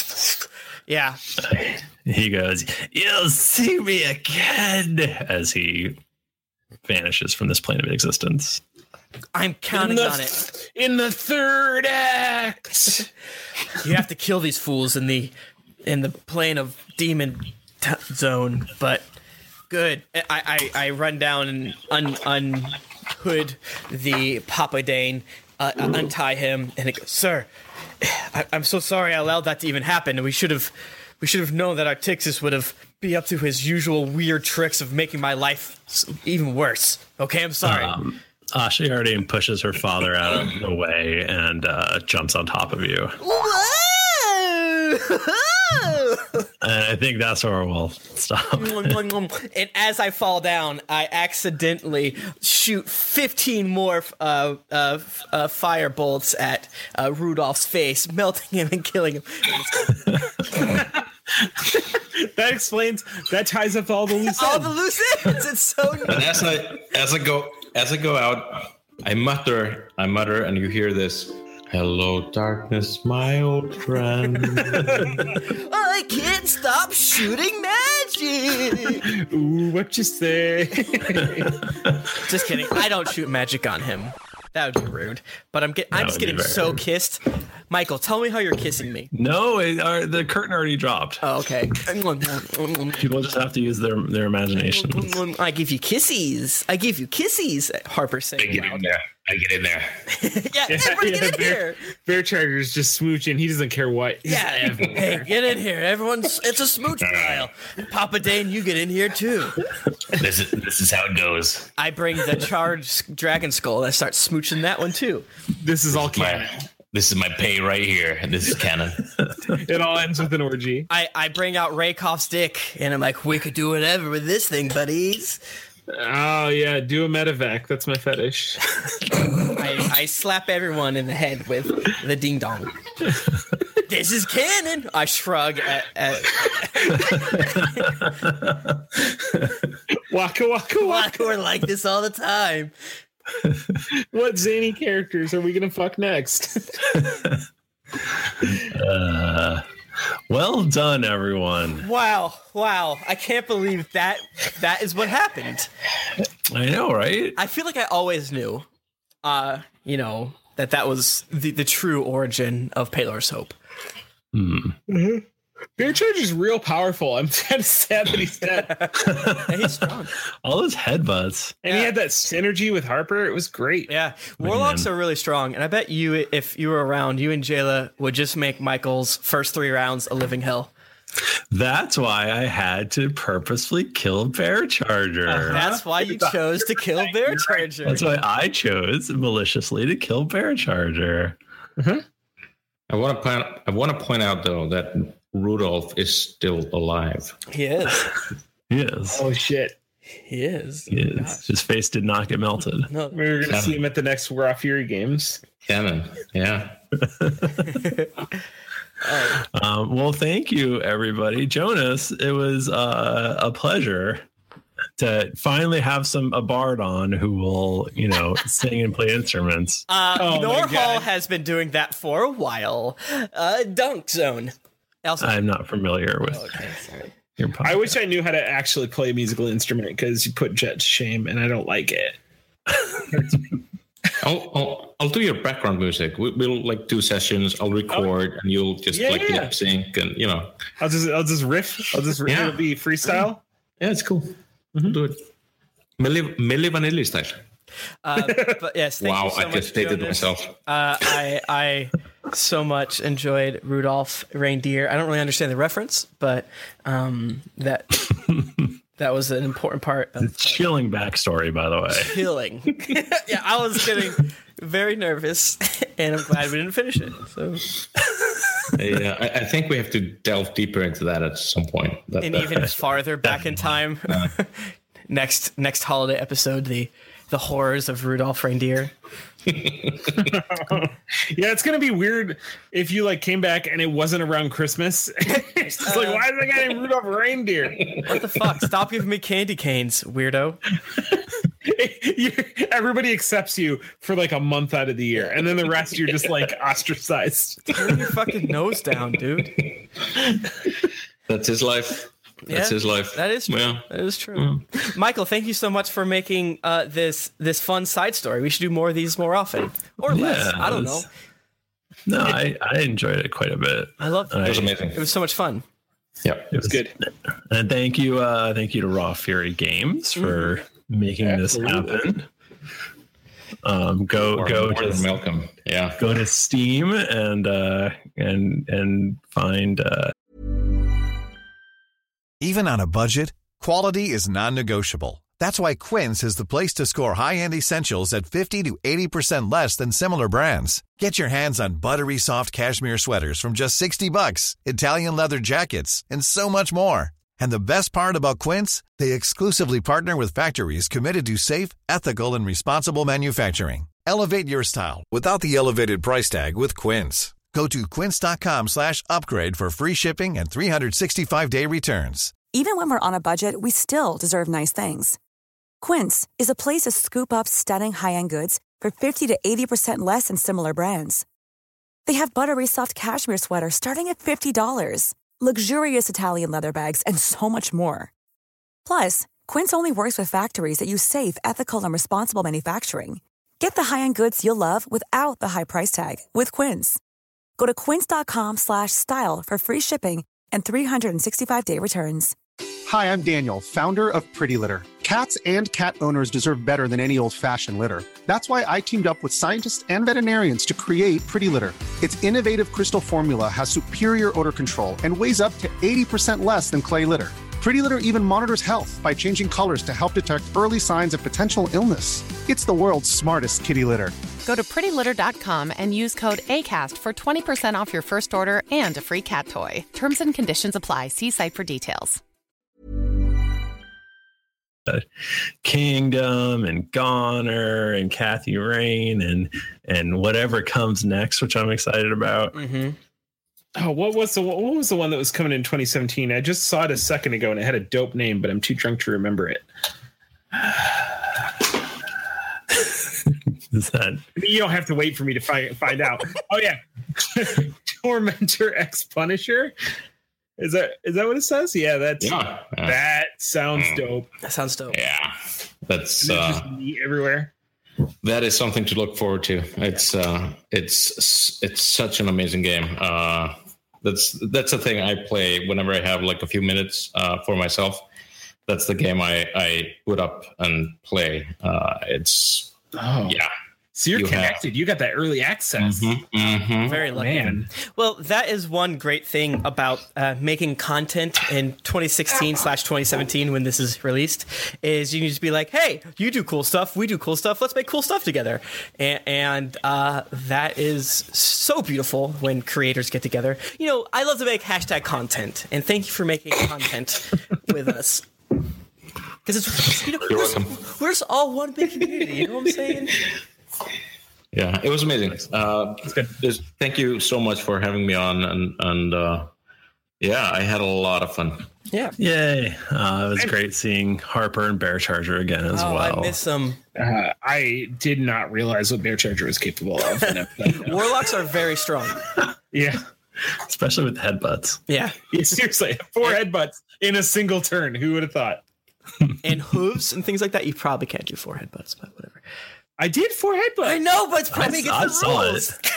no!" Yeah. He goes, You'll see me again as he vanishes from this plane of existence. I'm counting the on it. In the third act, you have to kill these fools in the in the plane of demon t- zone. But good, I, I I run down and un unhood the Papa Dane, uh, uh, untie him, and it goes, sir. I, I'm so sorry I allowed that to even happen. We should have we should have known that Artixis would have be up to his usual weird tricks of making my life s- even worse. Okay, I'm sorry. Um, Asha Yardane pushes her father out of the way and uh, jumps on top of you. And I think that's where we'll stop. and as I fall down, I accidentally shoot 15 more uh, uh, uh, fire bolts at uh, Rudolph's face, melting him and killing him. that explains that ties up all the loose All the loose ends. It's so And as I as I go as I go out, I mutter, I mutter, and you hear this. Hello, darkness, my old friend. I can't stop shooting magic. Ooh, what you say? just kidding. I don't shoot magic on him. That would be rude. But I'm get- I'm That just would be getting very so kissed. Michael, tell me how you're kissing me. No, it, uh, the curtain already dropped. Oh, okay. People just have to use their, their imagination. I give you kisses. I give you kisses. Harper saying. I get in there. I get in there. yeah, everybody get in here. Bear Charger's just smooching. He doesn't care what. Yeah, hey, get in here. Everyone's it's a smooch trial. Papa Dane, you get in here too. this is this is how it goes. I bring the charged dragon skull and I start smooching that one too. This is all canon. This is my pay right here. This is canon. it all ends with an orgy. I, I bring out Raykoff's dick and I'm like, we could do whatever with this thing, buddies. Oh yeah, do a medevac. That's my fetish. I, I slap everyone in the head with the ding dong. this is canon. I shrug at, at Waka waka waka. We're like this all the time. what zany characters are we gonna fuck next? Uh, well done, everyone. Wow, wow. I can't believe that that is what happened. I know, right? I feel like I always knew, uh, you know, that that was the, the true origin of Palor's Hope. hmm Bear Charger's real powerful. I'm kind of sad that he's dead. he's strong. All those headbutts. And he had that synergy with Harper. It was great. Yeah. Warlocks are really strong, and I bet you, if you were around, you and Jayla would just make Michael's first three rounds a living hell. That's why I had to purposefully kill Bear Charger. Uh-huh. That's why you chose to kill Bear Charger. Uh-huh. That's why I chose maliciously to kill Bear Charger. I want to point. I want to point out though that Rudolph is still alive. He is. Yes. Oh shit. He is. Yes. His face did not get melted. No. We were gonna Seven. see him at the next Raw Fury games. Canon. Yeah. Um, well, thank you, everybody. Jonas, it was uh, a pleasure to finally have some a bard on who will, you know, sing and play instruments. Uh, Oh my Norhall God. has been doing that for a while. Uh, Dunk Zone. Also, I'm not familiar with. I wish I knew how to actually play a musical instrument because you put Jet to shame, and I don't like it. I'll, I'll, I'll do your background music. We, we'll like do sessions. Oh, I'll record, and you'll just Yeah, like yeah. lip sync, and you know. I'll just I'll just riff. I'll just Yeah. it'll be freestyle. Yeah, it's cool. Hmm. Do it. Milli, Milli Vanilli style. uh, but yes, thank wow, you so I much, just dated Jonas. myself. Uh, I I so much enjoyed Rudolph Reindeer. I don't really understand the reference, but um, that that was an important part of Chilling backstory, by the way. killing. yeah, I was getting very nervous, and I'm glad we didn't finish it. So, yeah, I, I think we have to delve deeper into that at some point. That, and that- even farther back in time, next next holiday episode, the the horrors of Rudolph Reindeer. yeah, it's gonna be weird if you like came back and it wasn't around Christmas. it's just Uh. like, why is that guy named Rudolph Reindeer? What the fuck? Stop giving me candy canes, weirdo. You- Everybody accepts you for like a month out of the year, and then the rest you're just like ostracized. Turn your fucking nose down, dude. That's his life. That's Yeah, his life. That is true. Yeah. That is true. Michael, thank you so much for making uh, this this fun side story. We should do more of these more often, or less. Yeah, I don't know. it's- No, I, I enjoyed it quite a bit. I loved it. I- It was so much fun. Yeah, it was good. And thank you, uh, thank you to Raw Fury Games for making this happen. Um, go More- go more to than welcome. Yeah, go to Steam and uh, and and find uh, Even on a budget, quality is non-negotiable. That's why Quince is the place to score high-end essentials at 50 to 80% less than similar brands. Get your hands on buttery soft cashmere sweaters from just 60 bucks, Italian leather jackets, and so much more. And the best part about Quince, they exclusively partner with factories committed to safe, ethical, and responsible manufacturing. Elevate your style without the elevated price tag with Quince. Go to quince.com slash upgrade for free shipping and 365-day returns. Even when we're on a budget, we still deserve nice things. Quince is a place to scoop up stunning high-end goods for 50 to 80% less than similar brands. They have buttery soft cashmere sweaters starting at $50, luxurious Italian leather bags, and so much more. Plus, Quince only works with factories that use safe, ethical, and responsible manufacturing. Get the high-end goods you'll love without the high price tag with Quince. Go to quince.com slash style for free shipping and 365-day returns. Hi, I'm Daniel, founder of Pretty Litter. Cats and cat owners deserve better than any old fashioned litter. That's why I teamed up with scientists and veterinarians to create Pretty Litter. Its innovative crystal formula has superior odor control and weighs up to 80% less than clay litter. Pretty Litter even monitors health by changing colors to help detect early signs of potential illness. It's the world's smartest kitty litter. Go to prettylitter.com and use code ACAST for 20% off your first order and a free cat toy. Terms and conditions apply. See site for details. uh, Kingdom and Goner and Kathy Rain and and whatever comes next, which I'm excited about. Oh, what was the what was the one that was coming in 2017? I just saw it a second ago and it had a dope name, but I'm too drunk to remember it. Is that You don't have to wait for me to find find out. Oh yeah, Tormentor X Punisher. Is that is that what it says? Yeah, that's Yeah. Mm. that sounds dope. That sounds dope. Yeah, that's There's uh, just meat everywhere. that is something to look forward to. It's uh, it's it's such an amazing game. Uh, that's that's the thing I play whenever I have like a few minutes uh, for myself. That's the game I I put up and play. Uh, it's Oh yeah. So you're You have- Mm-hmm. connected. You got that early access. Very lucky. Man. Well, that is one great thing about uh, making content in 2016 slash 2017 when this is released is you can just be like, hey, you do cool stuff, we do cool stuff, let's make cool stuff together, and, and uh, that is so beautiful when creators get together. You know, I love to make hashtag content, and thank you for making content with us. Because it's you know, You're welcome. we're just all one big community. You know what I'm saying? Yeah, it was amazing. Uh, just thank you so much for having me on, and and uh, yeah, I had a lot of fun. Yeah. Yay. Uh, it was great seeing Harper and Bear Charger again as Oh, well. them. Uh, I did not realize what Bear Charger was capable of. Warlocks are very strong. yeah. Especially with headbutts. Yeah. seriously, four headbutts in a single turn. Who would have thought? and hooves and things like that. You probably can't do four headbutts, but whatever. I did four headbutts. I know, but it's probably against the rules.